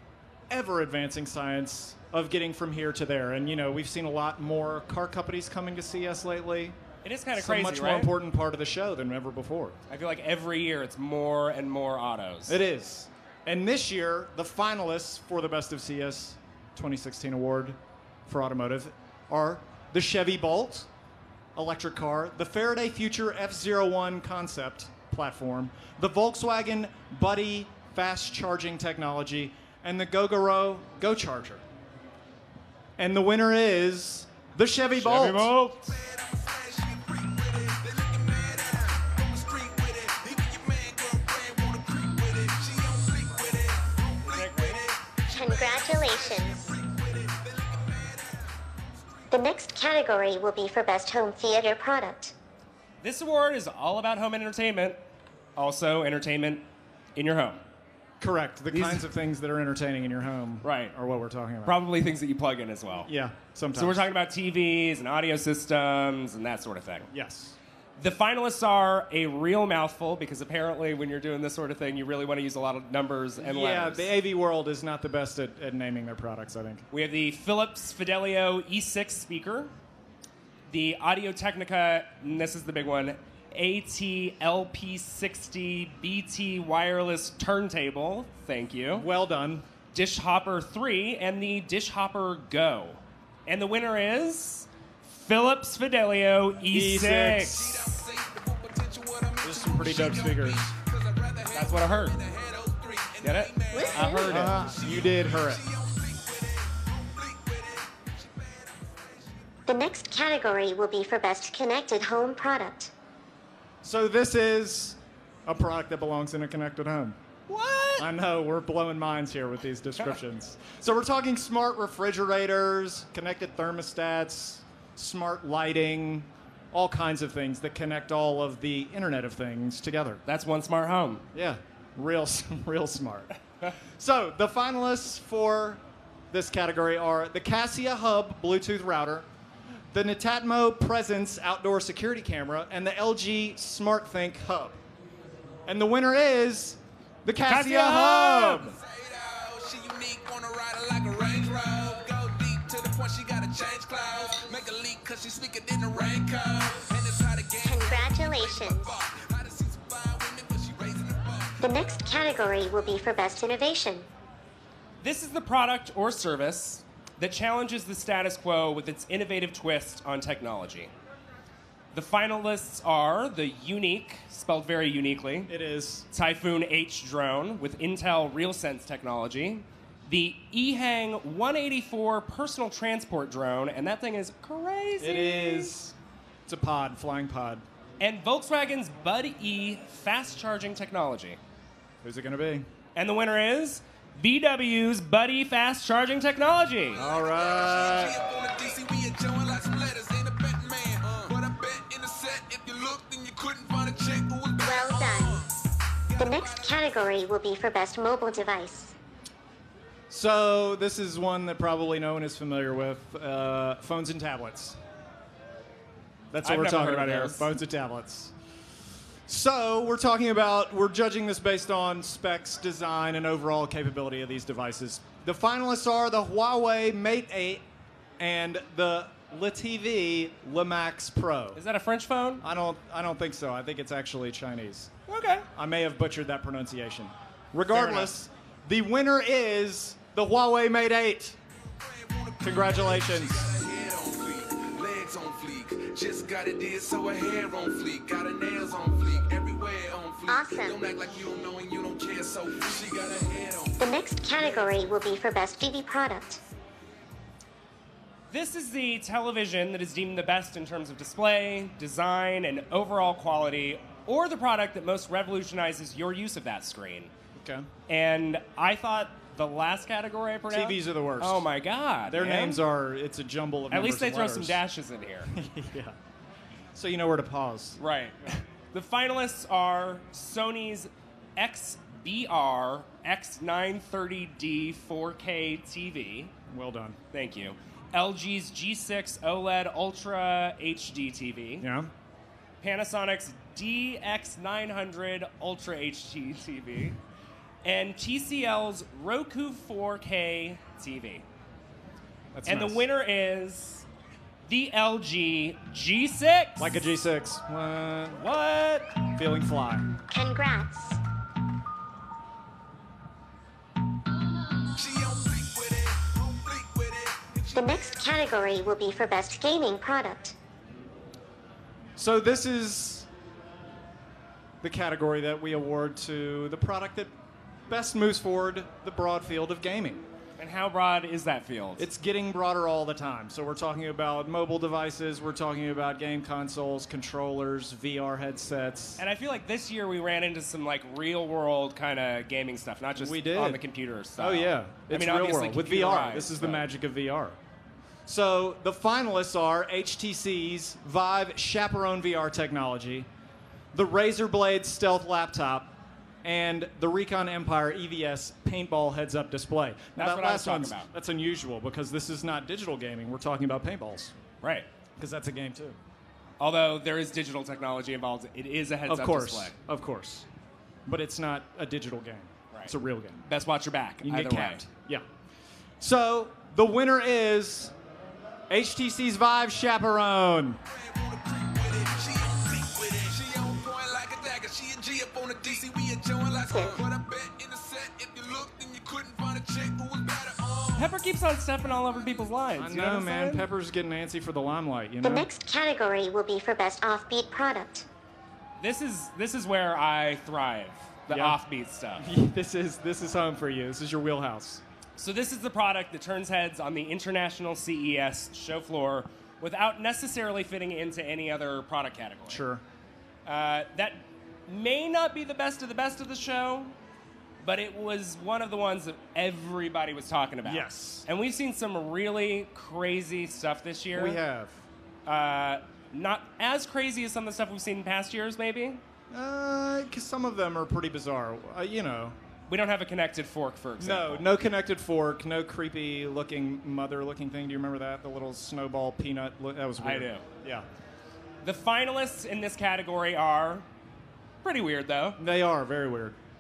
ever advancing science of getting from here to there. And you know, we've seen a lot more car companies coming to see us lately. It is kind of It's a crazy, much right? more important part of the show than ever before. I feel like every year it's more and more autos. It is. And this year, the finalists for the Best of CES 2016 award for automotive are the Chevy Bolt electric car, the Faraday Future F01 concept platform, the Volkswagen Buddy fast charging technology, and the Gogoro Go Charger. And the winner is the Chevy, Bolt. street with it. Even your man, girlfriend, wanna creep with it. She on fleek with it, fleek with it. Congratulations. The next category will be for Best Home Theater Product. This award is all about home entertainment, also entertainment in your home. Correct. The These- kinds of things that are entertaining in your home Right. are what we're talking about. Probably things that you plug in as well. yeah, sometimes. So we're talking about TVs and audio systems and that sort of thing. Yes. The finalists are a real mouthful because apparently when you're doing this sort of thing, you really want to use a lot of numbers and yeah, letters. the AV world is not the best at, at naming their products, I think. We have the Philips Fidelio E6 speaker, the Audio Technica, and this is the big one, ATLP60 BT wireless turntable. Thank you. Well done. Dish Hopper 3 and the Dish Hopper Go. And the winner is Philips Fidelio E E6. There's some pretty dope speakers. That's what I heard. Get it? I heard it. Uh, you did her it. The next category will be for Best Connected Home Product. So this is a product that belongs in a connected home. What? I know we're blowing minds here with these descriptions. so we're talking smart refrigerators, connected thermostats, smart lighting, all kinds of things that connect all of the Internet of Things together. That's one smart home. Yeah, real, real smart. so the finalists for this category are the Cassia Hub Bluetooth router, the Netatmo Presence outdoor security camera, and the LG SmartThinQ Hub. And the winner is the Cassia, Cassia Hub. Hub. She unique, wanna ride like a Range Rover. Go deep to the point she gotta change clothes. Make a leak cause she's sneaker in the raincoat. And it's how the Congratulations. I done seen some fine women, but she raising the bar. The next category will be for Best Innovation. This is the product or service that challenges the status quo with its innovative twist on technology. The finalists are the Yuneec, spelled very uniquely, It is. Typhoon H drone with Intel RealSense technology, the EHang 184 personal transport drone, and that thing is crazy. It is. It's a pod, flying pod. And Volkswagen's Bud E fast charging technology. Who's it going to be? And the winner is VW's Buddy fast charging technology. All right. She up on the DC, we enjoying like some letters. Ain't a betting man. But I bet in the set, if you looked and you couldn't find a chick who was better. Well done. The next category will be for Best Mobile Device. So this is one that probably no one is familiar with: uh, phones and tablets. That's what I've we're talking about here: phones and tablets. So we're talking about we're judging this based on specs, design, and overall capability of these devices. The finalists are the Huawei Mate 8 and the LaTV Lemax Pro. Is that a French phone? I don't I don't think so. I think it's actually Chinese. Okay. I may have butchered that pronunciation. Regardless, the winner is the Huawei Mate 8. Congratulations. Head on fleek, legs on fleek. Just got it did, so her hair on fleek. Got her nails on fleek, everywhere on fleek. Awesome. Don't act like you don't know and you don't care, so she got her head on The next category will be for Best TV Product. This is the television that is deemed the best in terms of display, design, and overall quality, or the product that most revolutionizes your use of that screen. Okay. And I thought the last category I pronounced. TVs are the worst. Oh my god. Their man. names are, it's a jumble of At least they throw and some dashes in here. yeah. So you know where to pause. right. The finalists are Sony's XBR X930D 4K TV. Well done. Thank you. LG's G6 OLED Ultra HD TV. Yeah. Panasonic's DX900 Ultra HD TV. And TCL's Roku 4K TV. That's And nice. the winner is the LG G6. Like a G6. What? What? Feeling fly. Congrats. She on fleek with it, on fleek with it. The next category will be for Best Gaming Product. So this is the category that we award to the product that best moves forward the broad field of gaming. And how broad is that field? It's getting broader all the time. So we're talking about mobile devices, we're talking about game consoles, controllers, VR headsets. and I feel like this year we ran into some like real world kind of gaming stuff, not just We did. on the computer stuff. Oh yeah, I it's mean, real obviously world with VR. This is the magic of VR. So the finalists are HTC's Vive Chaperone VR technology, the Razer Blade Stealth laptop, and the Recon Empire EVS paintball heads-up display. Now, That's that what I was last talking one's about. that's unusual because this is not digital gaming. We're talking about paintballs Right. because that's a game too. Although there is digital technology involved, it is a heads Of up course, display. of course, but it's not a digital game. Right. It's a real game. Best watch your back. You can get way. capped. Yeah. So the winner is HTC's Vive Chaperone. On the DC, we enjoying like Yeah. But I bet in the set, if you looked and you couldn't find a a chick who was better. Uh, Pepper keeps on stepping all over people's lines. I you know, what man. saying? Pepper's getting antsy for the limelight. You know. The next category will be for best offbeat product. This is this is where I thrive. The Yeah. offbeat stuff. this is this is home for you. This is your wheelhouse. So this is the product that turns heads on the international CES show floor without necessarily fitting into any other product category. Sure. Uh, that may not be the best of the best of the show, but it was one of the ones that everybody was talking about. Yes. And we've seen some really crazy stuff this year. We have. Uh, not as crazy as some of the stuff we've seen in past years, maybe. Uh, 'cause some of them are pretty bizarre. Uh, you know. We don't have a connected fork, for example. no no connected fork, no creepy looking mother looking thing. Do you remember that? The little snowball peanut. Look, that was weird. I do. Yeah. The finalists in this category are pretty weird, though. They are very weird.